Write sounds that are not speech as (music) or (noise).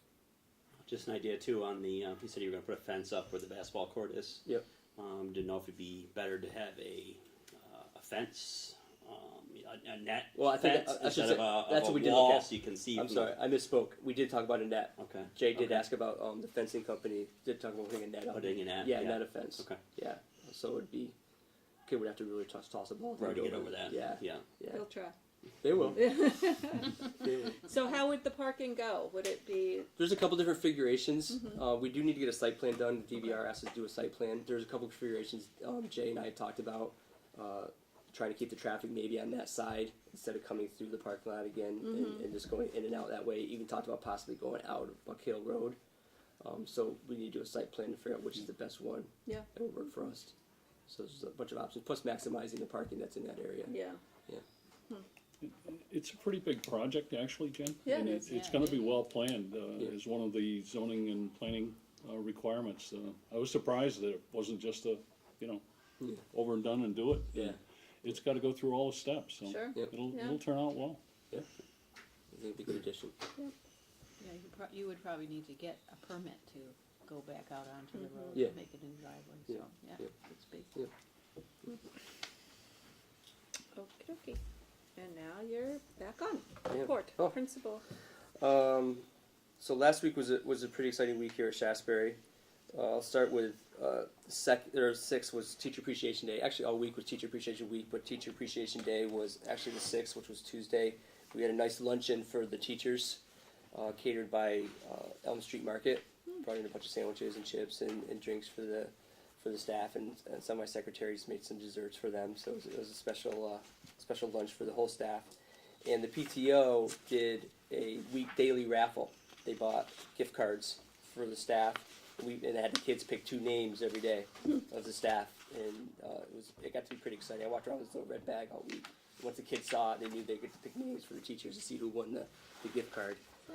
Just an idea too on the, um, you said you were gonna put a fence up where the basketball court is. Yep. Um, didn't know if it'd be better to have a, uh, a fence, um, a, a net Well, I think fence I- I should instead say- of a, of that's a what we did look wall at. so you can see. I'm from- sorry, I misspoke. We did talk about a net. Okay. Jay did okay. ask about um, the fencing company. Did talk about putting a net up. Putting a net, Yeah, yeah. net offense. Okay. Yeah. So it'd be kid would have to really toss toss a ball. Right, to get over that. Yeah. Yeah. Yeah. He'll try. They will. (laughs) So how would the parking go? Would it be There's a couple different configurations. Uh, we do need to get a site plan done. The DVR asked us to do a site plan. There's a couple configurations um, Jay and I talked about. Uh, trying to keep the traffic maybe on that side instead of coming through the parking lot again and, and just going in and out that way. Even talked about possibly going out of Buck Hill Road. Um, so we need to do a site plan to figure out which is the best one. Yeah. That will work for us. So there's a bunch of options, plus maximizing the parking that's in that area. yeah? it's a pretty big project, actually, Jen. Yeah, it And is, It's gonna be well planned, uh, Yeah. is one of the zoning and planning uh, requirements. Uh, I was surprised that it wasn't just a, you know, Yeah. over and done and do it. Yeah. It's gotta go through all the steps, so Sure. Yep. it'll, Yeah. it'll turn out well. I think it'd be a good addition. Yeah, you prob- you would probably need to get a permit to go back out onto the road Yeah. and make a new driveway, Yeah, so, yeah, yeah. it's big. Okay, okay. And now you're back on Yeah. court Oh. principal. Um, so last week was a, was a pretty exciting week here at Shasberry. Uh, I'll start with uh, sec. Or six was Teacher Appreciation Day. Actually, all week was Teacher Appreciation Week, but Teacher Appreciation Day was actually the sixth, which was Tuesday. We had a nice luncheon for the teachers, uh, catered by uh, Elm Street Market. Brought in a bunch of sandwiches and chips and, and drinks for the for the staff, and, and some of my secretaries made some desserts for them. So it was, it was a special uh, special lunch for the whole staff and the PTO did a week daily raffle. They bought gift cards for the staff. We and had the kids pick two names every day of the staff, and uh, it was it got to be pretty exciting. I walked around with this little red bag all week. Once the kids saw it, they knew they could pick names for the teachers to see who won the, the gift card.